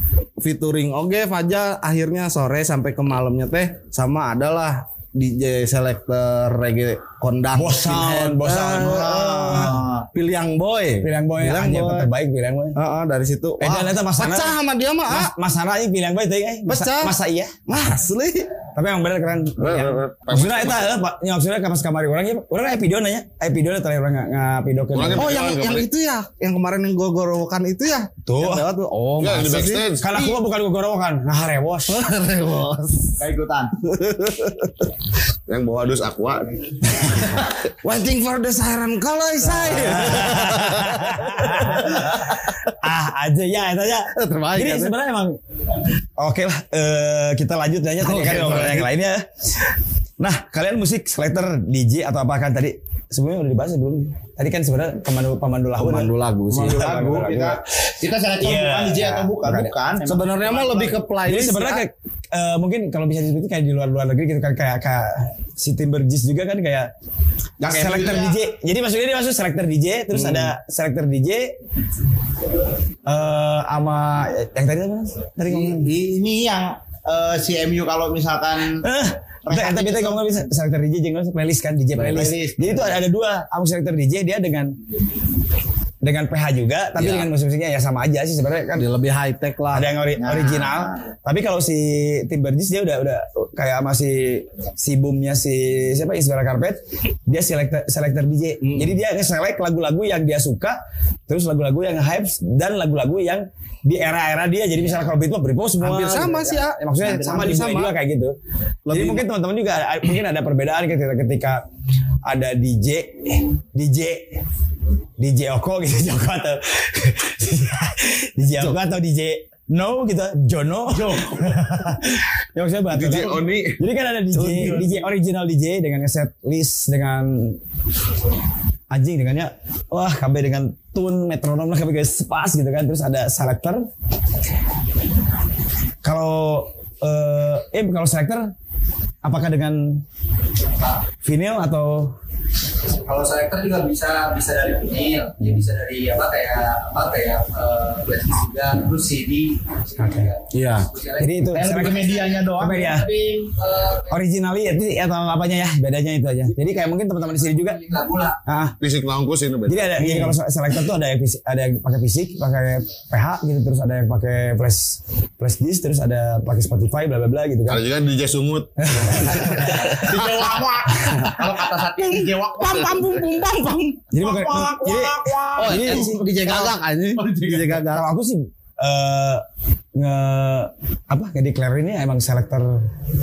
featuring oge Fajar akhirnya sore sampai ke malamnya teh sama adalah DJ selector reggae kondang Bos sound, bos sound. Ah. Piliang boy bilang boy Piliang anjing Boy. terbaik bilang boy Ah, ah, dari situ Eh, wah, dan eta Mas Ana- pecah sama dia mah ah. Mas, mas Sarah ini bilang boy tadi eh masa, Pecah. masa iya Mah, asli tapi emang bener keren Bener, Ya. bener, bener. maksudnya itu eh, pak yang maksudnya kapas kamari orang ya orang kayak video nanya eh video tadi orang nggak nggak video ke Orang Oh Tapi yang jangan, yang nggak itu ya yang kemarin yang gue gorokan itu ya Tuh. Yang lewat tuh oh Enggak, Iya, di masa sih backstage. karena aku mah bukan gorokan nah rewos Rewos. Kayak ikutan. Yang bawa dus aqua. Waiting for the siren kalau saya ah aja ya itu aja Eh, terbaik, jadi kan? sebenarnya emang oke lah eh, kita lanjut aja tadi Oke, kan obrolan lanjut. yang lainnya nah kalian musik selector DJ atau apa kan tadi sebelumnya udah dibahas ya, belum tadi kan sebenarnya pemandu pemandu lagu ya? Pemandu lagu sih. Pemandu Lagu kita kita selektor Iya, bukan DJ iya. atau bukan Bukan, ya. bukan. Emang sebenarnya mah bukan. lebih ke jadi playlist ah. sebenarnya ya. kayak eh, mungkin kalau bisa disebutin kayak di luar-luar negeri gitu kan kayak kayak si Timberjis juga kan kayak Yang kayak selector gitu ya. Hmm. DJ. Jadi maksudnya dia masuk selector DJ, terus ada selector DJ eh sama yang tadi apa? Tadi ngomong. ini yang eh, si MU kalau misalkan Eh, kita kita kita ngomong bisa selector DJ jangan lupa playlist kan DJ playlist. Playlist. Jadi itu ada, ada dua, aku selector DJ dia dengan dengan PH juga, tapi Iya. dengan musik-musiknya ya sama aja sih sebenarnya Iya. kan. Dia lebih high tech lah. ada yang ori- Nah. original tapi kalau si Timberjis dia udah udah kayak masih si boomnya si siapa Isabella Karpet dia selector selector DJ Hmm. jadi dia nge-select lagu-lagu yang dia suka terus lagu-lagu yang hype dan lagu-lagu yang di era-era dia jadi misalnya kalau Britpop Britpop semua gitu Hampir kan. sama sih, ya. maksudnya Hampir sama hampir di sama. juga kayak gitu jadi Lebih- mungkin teman-teman juga ada, mungkin ada perbedaan ketika ketika ada DJ DJ DJ Oko gitu Joko atau DJ Oko atau DJ No gitu Jono ya maksudnya batu DJ kan? Oni. jadi kan ada DJ DJ original DJ dengan set list dengan anjing dengannya wah KB dengan tune metronom lah KB guys pas gitu kan terus ada selector kalau eh, eh kalau selector apakah dengan vinyl atau kalau selector juga bisa bisa dari vinyl ya bisa dari apa kayak apa kayak eh, plastik juga terus CD juga. Iya. Terus jadi itu yang lebih ke medianya doang. Ke media. tapi eh, originalnya atau apanya ya bedanya itu aja jadi kayak mungkin teman-teman di sini juga bikin lagu lah ah Fisik nangkus ini Jadi beda. ada jadi kalau selector tuh ada yang fisik, ada yang pakai fisik, pakai PH gitu, terus ada yang pakai flash flash disk, terus ada pakai Spotify, bla bla bla gitu Ada kan. juga DJ Sungut. DJ Wak-Wak. Kalau kata satu DJ Wak. Pam pam pum pum pam pam. Jadi pakai jadi Oh, jadi ini DJ gagak anjing. DJ gagak. kalau aku sih eh nge apa nge declare ini emang selector